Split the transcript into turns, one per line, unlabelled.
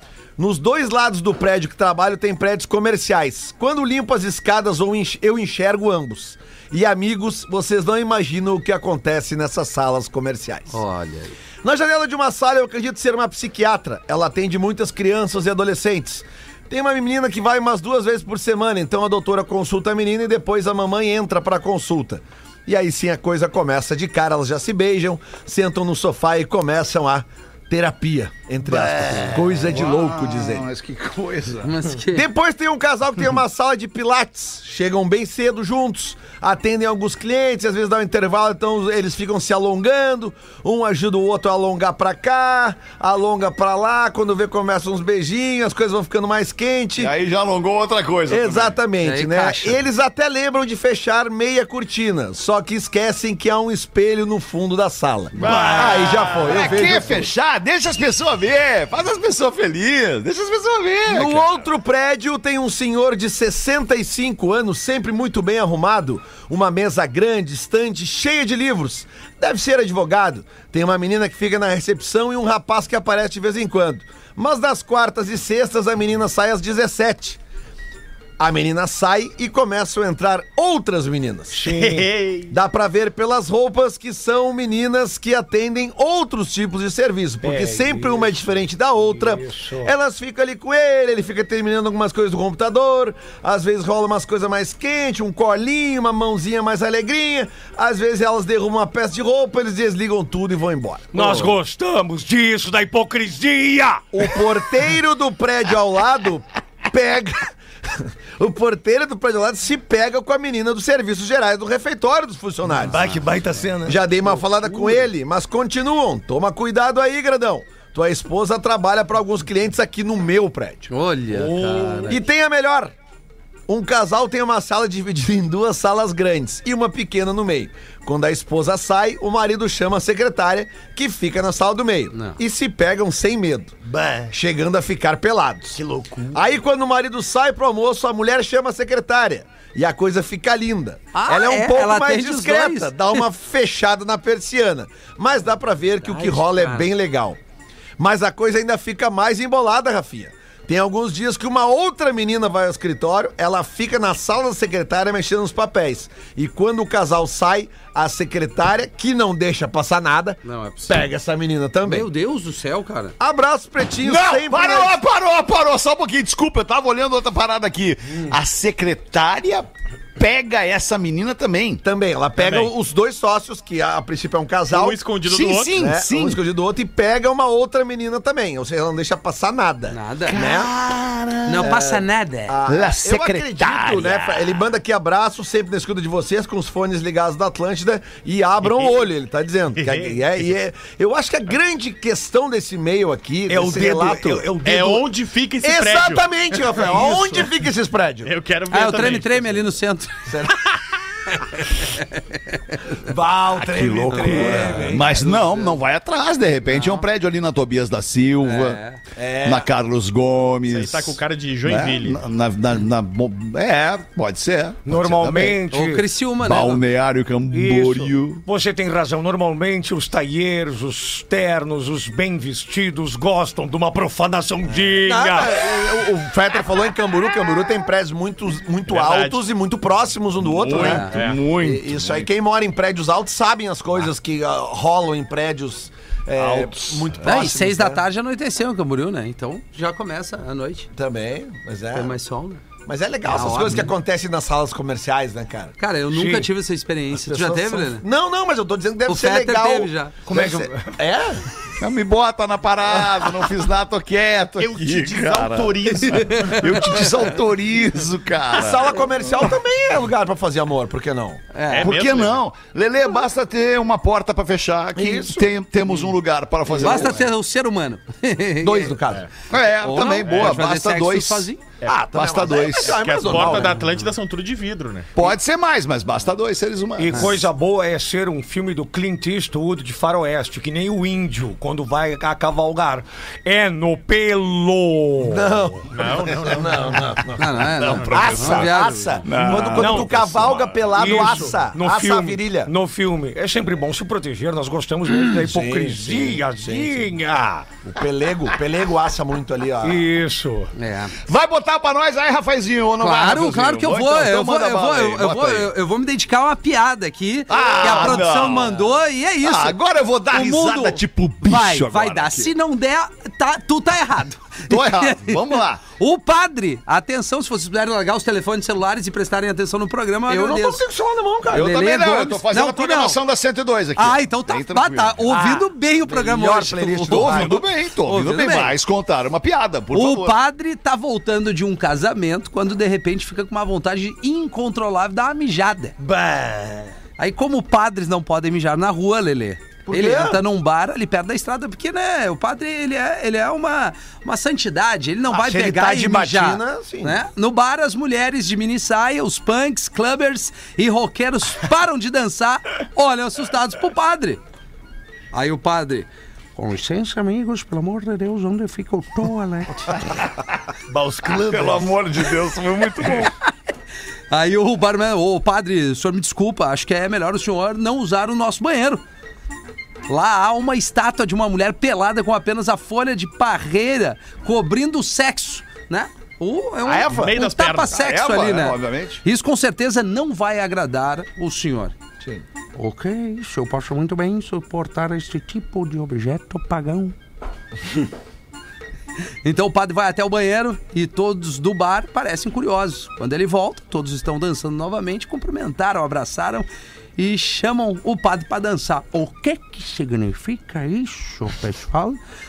Nos dois lados do prédio que trabalho tem prédios comerciais. Quando limpo as escadas, ou enx- eu enxergo ambos. E amigos, vocês não imaginam o que acontece nessas salas comerciais.
Olha aí.
Na janela de uma sala, eu acredito ser uma psiquiatra. Ela atende muitas crianças e adolescentes. Tem uma menina que vai umas duas vezes por semana, então a doutora consulta a menina e depois a mamãe entra pra consulta. E aí sim a coisa começa de cara, elas já se beijam, sentam no sofá e começam a terapia, entre aspas. Coisa de louco, diz ele.
Mas que coisa.
Mas que...
Depois tem um casal que tem uma sala de pilates. Chegam bem cedo juntos, atendem alguns clientes, às vezes dá um intervalo, então eles ficam se alongando. Um ajuda o outro a alongar pra cá, alonga pra lá. Quando vê, começam uns beijinhos, as coisas vão ficando mais quentes.
E aí já alongou outra coisa. também.
Exatamente,
E aí,
né?
caixa.
Eles até lembram de fechar meia cortina, só que esquecem que há um espelho no fundo da sala. Aí já foi, eu
Pra
vejo. assim.
que fechar? Deixa as pessoas ver. Faz as pessoas felizes. Deixa as pessoas ver.
No
cara.
outro prédio tem um senhor de 65 anos, sempre muito bem arrumado, uma mesa grande, estante, cheia de livros. Deve ser advogado. Tem uma menina que fica na recepção e um rapaz que aparece de vez em quando. Mas nas quartas e sextas a menina sai às 17. A menina sai e começam a entrar outras meninas. Dá pra ver pelas roupas que são meninas que atendem outros tipos de serviço, porque sempre uma é diferente da outra. Elas ficam ali com ele, ele fica terminando algumas coisas do computador, às vezes rola umas coisas mais quentes, um colinho, uma mãozinha mais alegrinha, às vezes elas derrubam uma peça de roupa, eles desligam tudo e vão embora.
Nós gostamos disso, da hipocrisia!
O porteiro do prédio ao lado pega. O porteiro do prédio ao lado se pega com a menina dos serviços gerais do refeitório dos funcionários.
Vai que baita cena.
Já dei uma falada com ele, mas continuam. Toma cuidado aí, gradão. Tua esposa trabalha para alguns clientes aqui no meu prédio.
Olha, cara.
E tem a melhor. Um casal tem uma sala dividida em duas salas grandes e uma pequena no meio. Quando a esposa sai, o marido chama a secretária, que fica na sala do meio.
Não.
E se pegam sem medo, chegando a ficar pelados. Que loucura. Aí quando o marido sai pro almoço, a mulher chama a secretária. E a coisa fica linda.
Ah,
ela é um
é?
pouco
Ela
mais
atende os
discreta,
dois?
dá uma fechada na persiana. Mas dá pra ver que o que
Verdade,
rola é
cara.
bem legal. Mas a coisa ainda fica mais embolada, Rafinha. Tem alguns dias que uma outra menina vai ao escritório, ela fica na sala da secretária mexendo nos papéis. E quando o casal sai, a secretária, que não deixa passar nada,
Não, é possível.
pega essa menina também.
Meu Deus do céu, cara.
Abraço, pretinho,
Não,
sempre
parou,
na-
parou, parou. Só um pouquinho, desculpa, eu tava olhando outra parada aqui. A secretária pega essa menina também.
Também, ela pega
Também.
os dois sócios, que a, a princípio é um casal.
Um escondido
Sim,
do outro.
sim.
né, Um escondido do outro e pega uma outra menina também. Ou seja, ela não deixa passar nada.
Nada.
Né?
Não passa nada.
Ah,
La
eu acredito, né? Fra- Ele manda aqui abraço, sempre na escuta de vocês, com os fones ligados da Atlântida e abram o olho, ele tá dizendo. Que é- e é- e é- eu acho que a grande questão desse e-mail aqui,
É o
desse
dedo,
relato...
é, o- é o
É
dedo.
onde fica esse prédio.
Exatamente, Rafael. Onde fica esses prédios?
Eu quero ver
Ah, é o
também.
treme-treme ali no centro.
Que
É.
loucura. Mas não, não vai atrás, de repente. É um prédio ali na Tobias da Silva, na Carlos
Isso
Gomes.
aí tá com cara de
né?
Joinville.
Na- na- na- na- é, pode ser. pode ser
Normalmente.
Ou Criciúma,
também.
né?
Balneário
Isso.
Camboriú.
Você tem razão. Normalmente os taieiros, os ternos, os bem vestidos gostam de uma profanaçãozinha.
Nada. O, o Fetter falou em Camburu, Camburu tem prédios muito, muito
Verdade.
altos e muito próximos um do outro, né?
Muito, É.
E- Isso aí, quem mora em prédios altos sabem as coisas que ah, rolam em prédios é, muito
Ah, e
próximos.
seis da
né?
tarde anoiteceu em Camboriú, né? Então já começa a noite.
Também, mas é.
Tem mais sol, né?
Mas é legal essas
hora,
coisas que
né?
acontecem nas salas comerciais, né, cara?
Cara, eu nunca tive essa experiência. Tu já
Pessoas
teve,
são-
Lelê?
Não, não, mas eu tô dizendo que deve
O
ser
Fetter
legal.
teve já.
Como é que
Deve
É?
Não me bota na parada, não fiz nada, tô quieto.
Eu te
aqui, cara.
desautorizo.
Eu te desautorizo, cara.
A
É.
sala comercial também é lugar pra fazer amor, por que não?
É
Por que
mesmo,
não? Lele, basta ter uma porta pra fechar que tem- temos um lugar para fazer.
É Basta
amor.
ser o ser humano.
Dois, no caso.
É,
Ou
também
não,
boa.
pode fazer
Basta
sexo
dois.
sozinho.
É,
Ah, basta dois.
É
Porque
é
as
normal,
portas
né?
da Atlântida são tudo de vidro, né?
Pode ser mais, mas basta dois seres humanos.
Né?
E coisa boa é ser um filme do Clint Eastwood de faroeste, que nem o índio quando vai a cavalgar. É no pelo.
Não, não,
né?
não.
Não, não é, não.
Aça,
Não, viado.
aça. quando quando
Não,
tu cavalga pelado,
Isso,
aça.
no
aça
filme,
a virilha.
No filme. É sempre bom se proteger, nós gostamos muito da hipocrisiazinha.
O pelego, o pelego aça muito ali, ó.
Isso.
É.
Vai botar pra nós aí, Rafazinho, ou não Então vai,
Claro,
Rafazinho?
claro que eu
Bom,
vou.
então, então
Eu vou,
manda
eu vou,
bala aí,
eu- eu
bota
vou,
aí.
eu- eu vou me dedicar a uma piada aqui
Ah,
que a produção
não.
mandou e é isso.
Ah, agora eu vou dar risada tipo bicho
Vai,
agora
vai dar.
aqui.
Se não der, tá, tu tá errado.
Tô errado. Vamos lá.
O padre, atenção, se vocês puderem largar os telefones celulares e prestarem atenção no programa, eu agradeço.
o celular na mão, cara.
Eu
Lelê
também não, eu tô
Gomes.
fazendo
Não,
a
tu não.
programação da 102 aqui.
Ah, então tá,
Bem
tá,
tranquilo.
tá ouvindo bem o programa
melhor
hoje.
playlist do
Tô
Ouvindo
ouvindo bem, tô ouvindo,
Ouvindo
bem.
bem.
Mas contaram uma piada, por
o
favor.
padre tá voltando de um casamento quando de repente fica com uma vontade incontrolável da mijada. Aí, como padres não podem mijar na rua, Lelê. Ele entra num bar ali perto da estrada, porque, né, o padre, ele é, ele é uma, uma santidade, ele não vai
se ele
pegar
tá
e
de
mijar.
batina, sim.
né? No bar, as mulheres de mini saia, os punks, clubbers e roqueiros param de dançar, olham assustados pro padre. Aí o padre, com licença, amigos, pelo amor de Deus, onde fica o toalete?
Pelo amor de Deus, foi muito bom.
Aí o barman, ô padre, o senhor me desculpa, acho que é melhor o senhor não usar o nosso banheiro. Lá há uma estátua de uma mulher pelada com apenas a folha de parreira cobrindo o sexo, né? Uh, é um,
A Eva?
um
Meio das
tapa
pernas.
sexo
A Eva,
ali, né?
né, obviamente.
Isso com certeza não vai agradar o senhor.
Sim.
Ok, isso eu posso muito bem suportar este tipo de objeto pagão. então o padre vai até o banheiro e todos do bar parecem curiosos. Quando ele volta, todos estão dançando novamente, cumprimentaram, abraçaram e chamam o padre para dançar. O que que significa isso, pessoal?